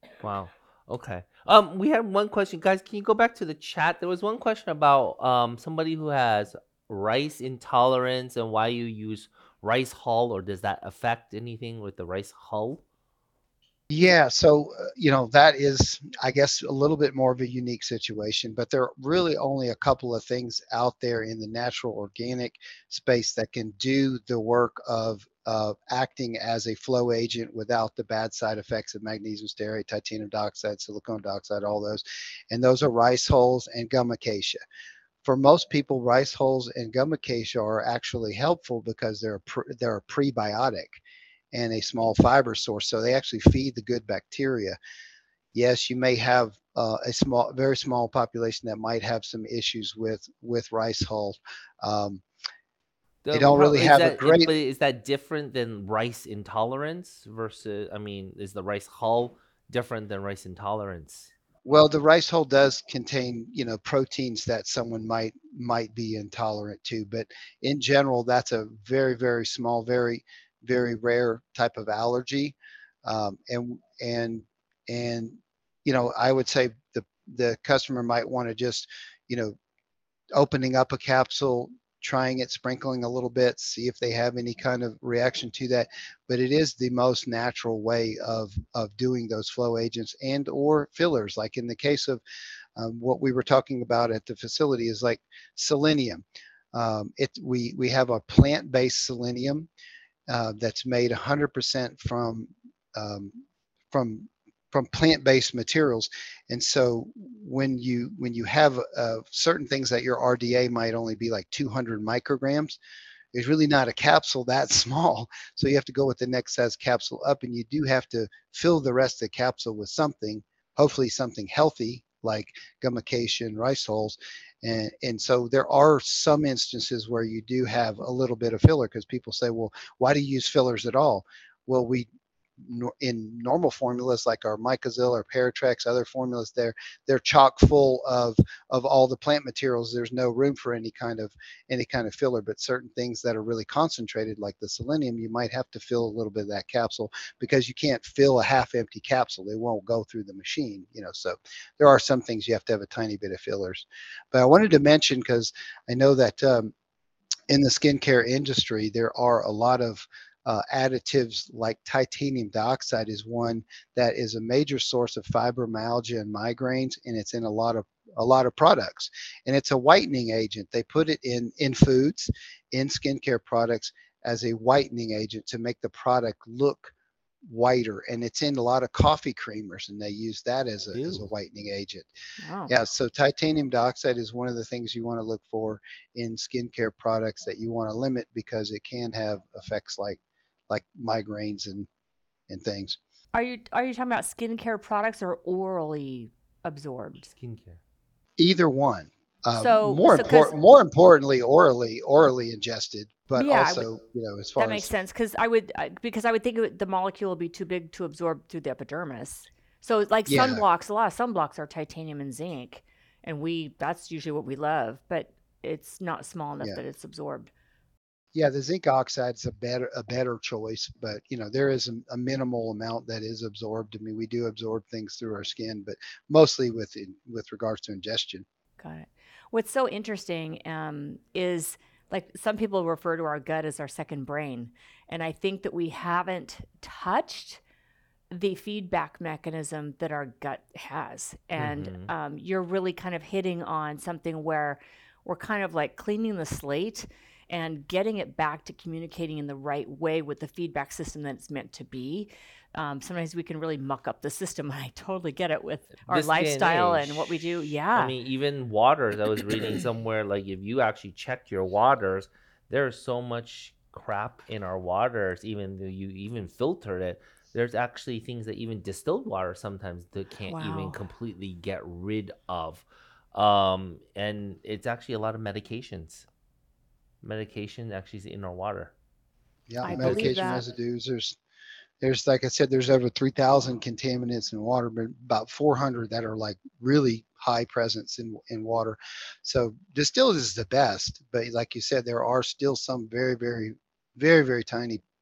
Wow. Okay. Um, we had one question, guys. Can you go back to the chat? There was one question about um somebody who has rice intolerance and why you use rice hull, or does that affect anything with the rice hull? Yeah, so uh, you know that is, I guess, a little bit more of a unique situation, but there are really only a couple of things out there in the natural organic space that can do the work of uh, acting as a flow agent without the bad side effects of magnesium stearate, titanium dioxide, silicon dioxide, all those, and those are rice hulls and gum acacia for most people, rice hulls and gum acacia are actually helpful because they're a they're a prebiotic and a small fiber source, so they actually feed the good bacteria. Yes, you may have uh, a small, very small population that might have some issues with with rice hulls. Um, they don't really have that, a great. Is that different than rice intolerance versus? I mean, is the rice hull different than rice intolerance? Well, the rice hull does contain, you know, proteins that someone might might be intolerant to, but in general, that's a very very small, very very rare type of allergy, um, and and and you know, I would say the the customer might want to just, you know, opening up a capsule, trying it, sprinkling a little bit, see if they have any kind of reaction to that. But it is the most natural way of of doing those flow agents and or fillers. Like in the case of um, what we were talking about at the facility is like selenium. Um, it we we have a plant-based selenium uh, that's made 100% from um, from from plant-based materials. And so when you when you have uh, certain things that your rda might only be like 200 micrograms there's really not a capsule that small. So you have to go with the next size capsule up and you do have to fill the rest of the capsule with something hopefully something healthy like gum acacia and rice hulls. And, and so there are some instances where you do have a little bit of filler because people say well why do you use fillers at all? Well we in normal formulas like our Mycozil or Paratrex, other formulas there, they're chock full of of all the plant materials. There's no room for any kind of any kind of filler, but certain things that are really concentrated like the selenium, you might have to fill a little bit of that capsule because you can't fill a half empty capsule. They won't go through the machine, you know. So there are some things you have to have a tiny bit of fillers. But I wanted to mention because I know that um, in the skincare industry, there are a lot of uh, additives like titanium dioxide is one that is a major source of fibromyalgia and migraines, and it's in a lot of a lot of products. And it's a whitening agent. They put it in in foods, in skincare products as a whitening agent to make the product look whiter and it's in a lot of coffee creamers and they use that as a, as a whitening agent wow. yeah so titanium dioxide is one of the things you want to look for in skincare products that you want to limit because it can have effects like like migraines and and things. Are you are you talking about skincare products or orally absorbed skincare? Either one. Uh, so more so important, more importantly, orally orally ingested, but yeah, also would, you know as far that makes as, sense because I would because I would think the molecule would be too big to absorb through the epidermis. So like yeah. sunblocks, a lot of sunblocks are titanium and zinc, and we that's usually what we love, but it's not small enough yeah. that it's absorbed yeah, the zinc oxide is a better a better choice, but you know there is a, a, minimal amount that is absorbed. I mean, we do absorb things through our skin, but mostly with with regards to ingestion. Got it. What's so interesting um, is like some people refer to our gut as our second brain, and I think that we haven't touched the feedback mechanism that our gut has, and mm-hmm. um, you're really kind of hitting on something where we're kind of like cleaning the slate and getting it back to communicating in the right way with the feedback system that it's meant to be. Um, sometimes we can really muck up the system. And I totally get it with our this lifestyle and, and, what we do. Yeah. I mean, even waters, I was reading somewhere like if you actually check your waters, there's so much crap in our waters, even though you even filtered it. There's actually things that even distilled water sometimes that can't wow. even completely get rid of. Um, and it's actually a lot of medications medication actually is in our water. Yeah, I medication residues. There's there's like I said, there's over 3,000 contaminants in water, but about 400 that are like really high presence in in water. So distilled is the best, but like you said, there are still some very, very, very, very tiny